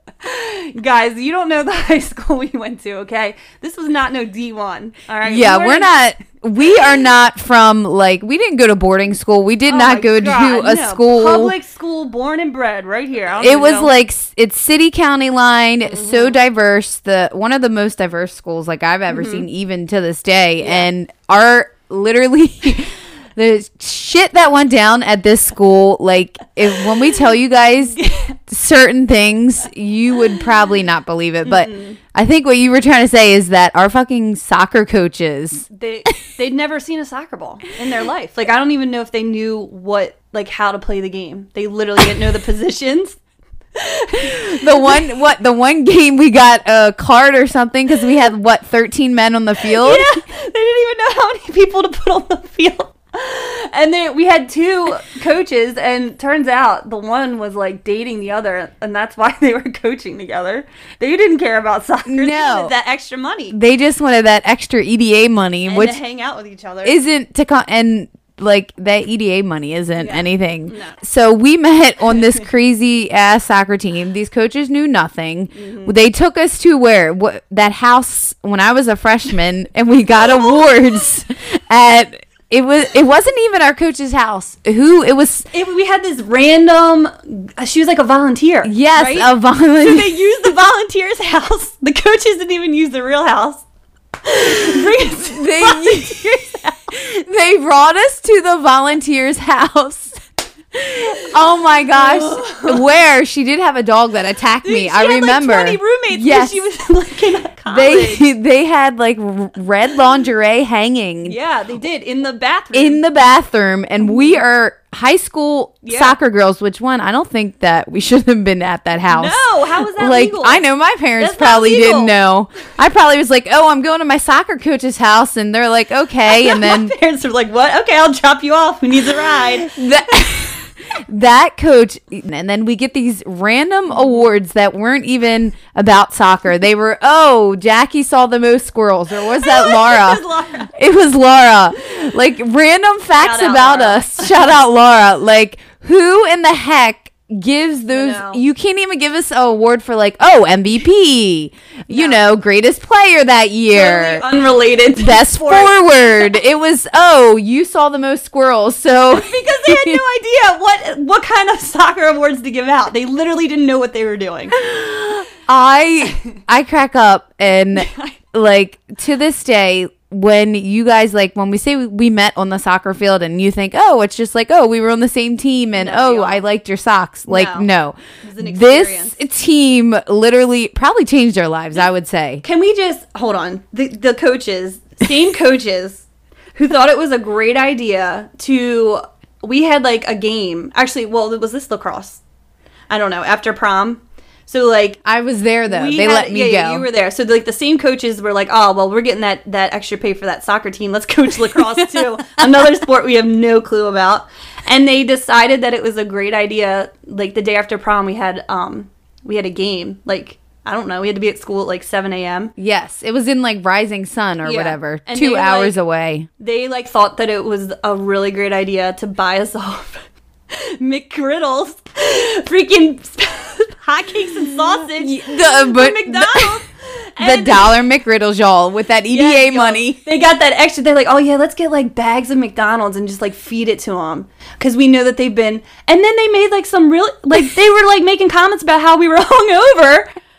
Guys, you don't know the high school we went to, okay? This was not no D1. All right. yeah, We we're weren't- We are not from like we didn't go to boarding school. We did Oh not go God, to a no. school. Public school, born and bred, right here. It was know. like it's city county line, so Mm-hmm. diverse. The one of the most diverse schools like I've ever Mm-hmm. seen, even to this day. And our literally the shit that went down at this school, like if when we tell you guys certain things, you would probably not believe it. But Mm-hmm. I think what you were trying to say is that our fucking soccer coaches they they'd never seen a soccer ball in their life. Like I don't even know if they knew what like how to play the game. They literally didn't know the positions. the one what the one game we got a card or something because we had what 13 men on the field Yeah, they didn't even know how many people to put on the field. And then we had two coaches, and turns out the one was like dating the other, and that's why they were coaching together. They didn't care about soccer. No. that extra money they just wanted that extra eda money and which to hang out with each other. isn't to co- and like that eda money isn't anything No. so we met on this crazy ass soccer team these coaches knew nothing Mm-hmm. they took us to where what that house when i was a freshman and we got awards at it was it wasn't even our coach's house who it was It- we had this random. She was like a volunteer. yes right? a So volunteer they used the volunteer's house. The coaches didn't even use the real house. The They- house. they brought us to the volunteers house Oh my gosh. Where she did have a dog that attacked me. She I had, remember. Like 20 roommates. Yes. She was like in college. they they had like red lingerie hanging yeah, they did in the bathroom. in the bathroom and we mm-hmm. are high school Yeah. soccer girls which one I don't think that we should have been at that house. no, how was that like legal? I know my parents That's probably didn't know. I probably was like, "Oh, I'm going to my soccer coach's house," and they're like, "Okay," and then my parents are like, "What? Okay, I'll drop you off. Who needs a ride?" that that coach and then we get these random awards that weren't even about soccer. They were oh jackie saw the most squirrels. Or was that laura? It was Laura. it was laura. Like random facts about Laura. us. Shout out laura. Like who in the heck gives those you can't even give us an award for like oh mvp you know greatest player that year Totally unrelated. best sports. forward it was oh you saw the most squirrels so because they had no idea what what kind of soccer awards to give out. They literally didn't know what they were doing. I I crack up and like to this day when you guys like when we say we met on the soccer field and you think oh it's just like oh we were on the same team and No, oh. I liked your socks like No. no, It this team literally probably changed our lives I would say Can we just hold on? The the coaches, same coaches, who thought it was a great idea to. We had like a game. Actually, well, was this lacrosse? I don't know. After prom, so like I was there though they had- let me yeah, go yeah, you were there. So like the same coaches were like, "Oh, well, we're getting that that extra pay for that soccer team. Let's coach lacrosse too." Another sport we have no clue about. And they decided that it was a great idea. Like the day after prom, we had um we had a game. Like I don't know, we had to be at school at like seven a.m. yes it was in like Rising Sun or Yeah. whatever And two hours like- away They like thought that it was a really great idea to buy us off McGriddles, freaking hotcakes and sausage the uh, from but McDonald's. the And- dollar McGriddles y'all with that EDA y'all. money They got that extra. They're like, oh yeah, let's get like bags of McDonald's and just like feed it to them because we know that they've been. And then they made like some real like they were like making comments about how we were hungover